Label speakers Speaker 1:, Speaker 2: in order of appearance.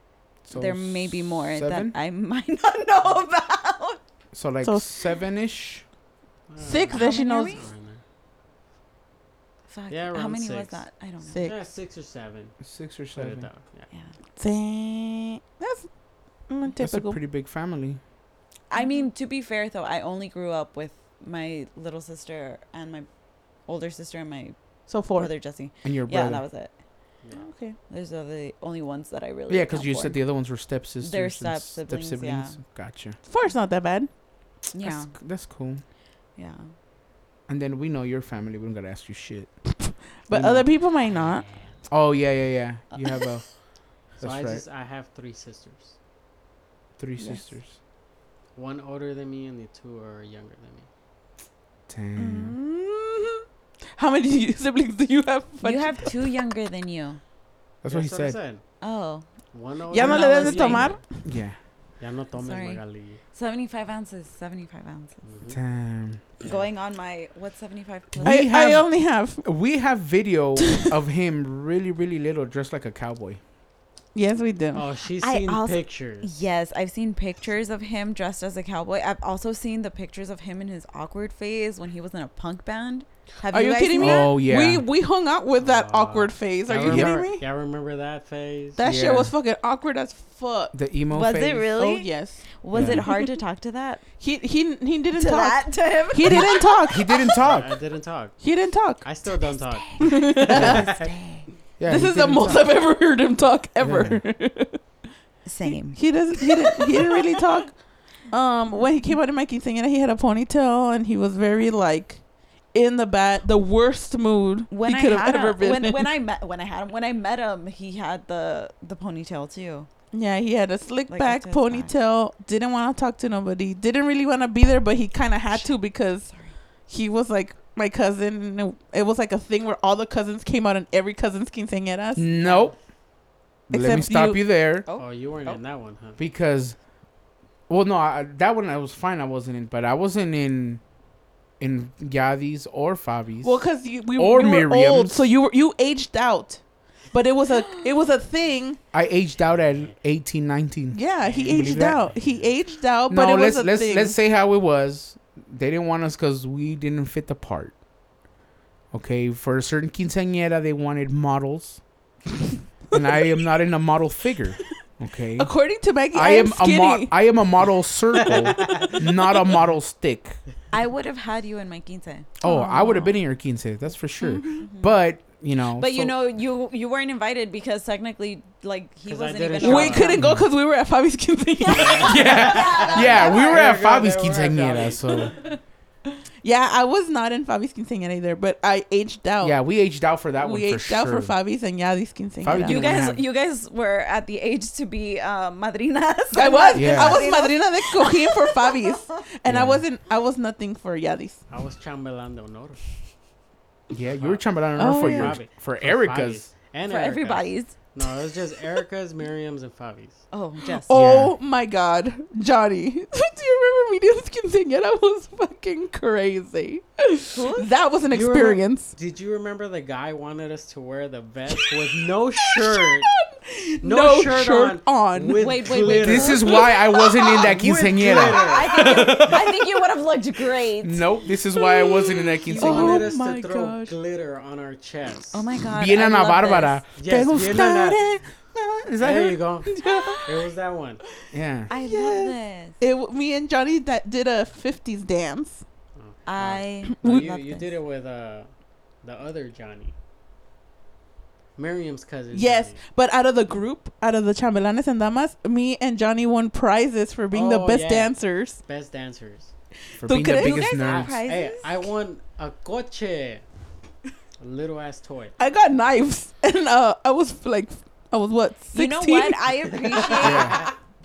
Speaker 1: So
Speaker 2: there may be more
Speaker 1: seven?
Speaker 2: that I might not know about.
Speaker 1: So like
Speaker 3: So-
Speaker 1: seven ish.
Speaker 4: Uh,
Speaker 3: six
Speaker 2: How
Speaker 3: that she
Speaker 2: many are
Speaker 3: knows.
Speaker 2: we? Fuck.
Speaker 4: Yeah,
Speaker 2: how
Speaker 4: around
Speaker 2: many was
Speaker 4: six.
Speaker 2: that? I don't know.
Speaker 3: Six.
Speaker 4: Yeah, six or seven.
Speaker 1: Six or
Speaker 4: Put it
Speaker 1: seven.
Speaker 4: that way, yeah.
Speaker 2: Yeah.
Speaker 3: Dang. That's mm,
Speaker 1: That's a
Speaker 3: typical.
Speaker 1: pretty big family.
Speaker 2: I mean, to be fair though, I only grew up with my little sister and my older sister and my
Speaker 3: so four.
Speaker 2: brother Jesse.
Speaker 1: And your
Speaker 2: Yeah,
Speaker 1: brother.
Speaker 2: that was it.
Speaker 3: Okay.
Speaker 2: Those are the only ones that I really.
Speaker 1: Yeah, because
Speaker 2: account
Speaker 1: you
Speaker 2: for.
Speaker 1: said the other ones were stepsisters.
Speaker 2: They're
Speaker 1: and
Speaker 2: step-siblings, yeah.
Speaker 1: Gotcha.
Speaker 3: Four's not that bad.
Speaker 2: Yeah,
Speaker 1: That's, that's cool.
Speaker 2: yeah.
Speaker 1: And then we know your family. We don't gotta ask you shit.
Speaker 3: But
Speaker 1: Mm.
Speaker 3: other people might not.
Speaker 1: Oh yeah, yeah, yeah. You have uh, a
Speaker 4: So
Speaker 1: That's
Speaker 4: I
Speaker 1: right.
Speaker 4: just I have three sisters.
Speaker 1: three
Speaker 2: Yes.
Speaker 1: sisters.
Speaker 4: One older than me, and the two are younger than me.
Speaker 3: Mm-hmm.
Speaker 1: Damn.
Speaker 3: Mhm. How many you- siblings do you have?
Speaker 2: you have two younger than you.
Speaker 1: That's what he
Speaker 4: I
Speaker 1: said.
Speaker 2: Oh,
Speaker 4: One older.
Speaker 3: Ya no
Speaker 4: than
Speaker 3: le
Speaker 4: me,
Speaker 3: des de
Speaker 4: one younger.
Speaker 3: tomar.
Speaker 1: Yeah.
Speaker 4: Ya no tomes,
Speaker 2: Sorry.
Speaker 4: Magali.
Speaker 2: 75 ounces. 75 ounces.
Speaker 4: Mhm.
Speaker 1: Damn.
Speaker 2: Going on my what's 75 plus?
Speaker 3: I,
Speaker 1: We
Speaker 3: I
Speaker 1: have-
Speaker 3: only have.
Speaker 1: We have video of him really, really little, dressed like a cowboy.
Speaker 3: Yes, we do.
Speaker 4: Oh, she's
Speaker 2: I
Speaker 4: seen
Speaker 2: also-
Speaker 4: pictures.
Speaker 2: Yes, I've seen pictures of him dressed as a cowboy. I've also seen the pictures of him in his awkward phase when he was in a punk band. Have
Speaker 3: Are you
Speaker 2: guys
Speaker 3: kidding
Speaker 2: seen
Speaker 3: me?
Speaker 2: that?
Speaker 1: Oh yeah.
Speaker 3: We we hung out with that
Speaker 4: Wow.
Speaker 3: awkward phase. Are
Speaker 4: Y'all
Speaker 3: you kidding
Speaker 4: remember-
Speaker 3: me?
Speaker 4: Y'all remember that phase?
Speaker 3: That
Speaker 1: Yeah.
Speaker 3: shit was fucking awkward as fuck.
Speaker 1: the emo.
Speaker 2: Was
Speaker 1: phase.
Speaker 2: it really?
Speaker 3: Oh yes.
Speaker 2: Was
Speaker 1: Yeah.
Speaker 2: it hard to talk to that?
Speaker 3: He he he didn't
Speaker 2: to
Speaker 3: Oh. talk.
Speaker 2: that to him?
Speaker 3: He didn't talk.
Speaker 1: He didn't
Speaker 4: I
Speaker 1: talk.
Speaker 4: didn't talk.
Speaker 3: He didn't talk.
Speaker 4: I still don't talk.
Speaker 1: Yeah,
Speaker 3: this
Speaker 1: he
Speaker 3: is the
Speaker 1: didn't
Speaker 3: most
Speaker 1: talk.
Speaker 3: I've ever heard him talk ever.
Speaker 2: Same.
Speaker 3: he doesn't. He didn't. He didn't really talk. Um, when he came out of my quinceañera, he had a ponytail and he was very like in the bad, the worst mood
Speaker 2: When
Speaker 3: he
Speaker 2: I
Speaker 3: could have
Speaker 2: had
Speaker 3: ever
Speaker 2: him,
Speaker 3: been.
Speaker 2: when,
Speaker 3: in.
Speaker 2: when I met when I had him when I met him, he had the the ponytail too.
Speaker 3: Yeah, he had a slick
Speaker 2: Like,
Speaker 3: back
Speaker 2: it's his vibe.
Speaker 3: ponytail. Didn't want to talk to nobody. Didn't really want to be there, but he kind of had to because he was like my cousin. And it, it was like a thing where all the cousins came out and every cousin's quinceañeras.
Speaker 1: Nope. Let me
Speaker 3: Except
Speaker 1: stop you,
Speaker 3: you-
Speaker 1: there
Speaker 4: Oh, you weren't in that one, huh?
Speaker 1: because, well, no, I, that one I was fine. I wasn't in, but I wasn't in, in Yadi's or Fabi's.
Speaker 3: Well, because you we,
Speaker 1: Or
Speaker 3: you were old,
Speaker 1: Miriam's.
Speaker 3: so you were you aged out. But it was a it was a thing.
Speaker 1: I aged out at 18, 19.
Speaker 3: Yeah, he
Speaker 1: believe
Speaker 3: aged
Speaker 1: that?
Speaker 3: out. He aged out.
Speaker 1: no,
Speaker 3: But it
Speaker 1: let's
Speaker 3: was a
Speaker 1: let's
Speaker 3: thing.
Speaker 1: let's say how it was. They didn't want us because we didn't fit the part. Okay, for a certain quinceañera, they wanted models, and I am not in a model figure. Okay,
Speaker 3: According to Maggie, I,
Speaker 1: I am a
Speaker 3: skinny.
Speaker 1: mo- I am a model circle, not a model stick.
Speaker 2: I would have had you in my quince.
Speaker 1: Oh, I would have been in your quince, that's for sure. But you
Speaker 3: Oh,
Speaker 1: know,
Speaker 2: But you
Speaker 1: so-
Speaker 2: know, you you weren't invited because technically, like he
Speaker 4: 'Cause I
Speaker 2: wasn't
Speaker 4: didn't
Speaker 2: even.
Speaker 4: show
Speaker 3: we
Speaker 4: up.
Speaker 3: couldn't go because we were at Fabi's quinceañera.
Speaker 1: yeah, yeah, we were
Speaker 4: There
Speaker 1: at
Speaker 4: you go,
Speaker 1: Fabi's
Speaker 4: there we are,
Speaker 1: quinceañera,
Speaker 4: Fabi.
Speaker 1: so
Speaker 3: yeah, I was not in Fabi's quinceañera either, but I aged out.
Speaker 1: yeah, we aged out for that one.
Speaker 3: Oh. we aged
Speaker 1: for
Speaker 3: out
Speaker 1: sure.
Speaker 3: for Fabi's and Yadi's quinceañera.
Speaker 1: Fabi
Speaker 2: You
Speaker 1: didn't
Speaker 2: guys,
Speaker 1: have-
Speaker 2: you guys were at the age to be uh, madrinas.
Speaker 3: I was.
Speaker 1: Yeah.
Speaker 3: I was madrina de cojín for Fabi's, and I
Speaker 1: Yeah.
Speaker 3: wasn't. I was nothing for Yadi's.
Speaker 4: I was chambelando honor.
Speaker 1: Yeah, you were trying to
Speaker 3: Oh,
Speaker 1: for
Speaker 3: yeah.
Speaker 1: your
Speaker 4: Fabi.
Speaker 1: for
Speaker 4: Fabi's
Speaker 1: Erica's.
Speaker 4: and
Speaker 2: for
Speaker 4: Erica's.
Speaker 2: everybody's.
Speaker 4: No, it was just Erica's, Miriam's, and Fabi's.
Speaker 2: Oh, just
Speaker 3: Oh my God, Johnny! Do you remember me doing quinceañera? I was fucking crazy. That was an
Speaker 4: You remember-
Speaker 3: experience.
Speaker 4: did you remember the guy wanted us to wear the vest with no shirt? No,
Speaker 3: No
Speaker 4: shirt,
Speaker 3: shirt
Speaker 4: on.
Speaker 3: on.
Speaker 4: With
Speaker 2: Wait, wait, wait.
Speaker 4: glitter.
Speaker 1: This is why I wasn't in that
Speaker 4: With
Speaker 1: quinceañera.
Speaker 4: glitter.
Speaker 2: I think you would have looked great.
Speaker 1: Nope, this is why I wasn't in that
Speaker 4: He
Speaker 1: quinceañera.
Speaker 4: wanted
Speaker 3: Oh
Speaker 4: us
Speaker 3: my
Speaker 4: to throw
Speaker 3: gosh.
Speaker 4: glitter on our chests.
Speaker 2: Oh my god.
Speaker 1: Bien
Speaker 2: I
Speaker 1: Ana
Speaker 2: love
Speaker 1: Bárbara.
Speaker 2: this.
Speaker 1: Te
Speaker 4: Yes, bien Ana.
Speaker 1: gustaré. Is that
Speaker 4: There
Speaker 1: her?
Speaker 4: you go. It was that one.
Speaker 1: Yeah.
Speaker 2: I
Speaker 3: Yes.
Speaker 2: love this.
Speaker 3: It, w- me and Johnny that did a '50s dance.
Speaker 2: I
Speaker 4: No,
Speaker 2: love
Speaker 4: you you
Speaker 2: this.
Speaker 4: did it with uh, the other Johnny. Miriam's cousin.
Speaker 3: Yes,
Speaker 4: Johnny.
Speaker 3: but out of the group, out of the chambelanes and damas, me and Johnny won prizes for being the
Speaker 4: Oh,
Speaker 3: best
Speaker 4: yeah.
Speaker 3: dancers.
Speaker 4: Best dancers.
Speaker 1: For
Speaker 3: ¿Tú
Speaker 1: being the
Speaker 3: crees? You
Speaker 1: biggest
Speaker 2: guys are
Speaker 1: nerd.
Speaker 2: pri-
Speaker 4: Hey,
Speaker 2: Prizes?
Speaker 4: I won a coche. A little ass toy.
Speaker 3: I got knives, and uh, I was like, I was what? 16?
Speaker 2: You know what? I appreciate.
Speaker 1: Yeah.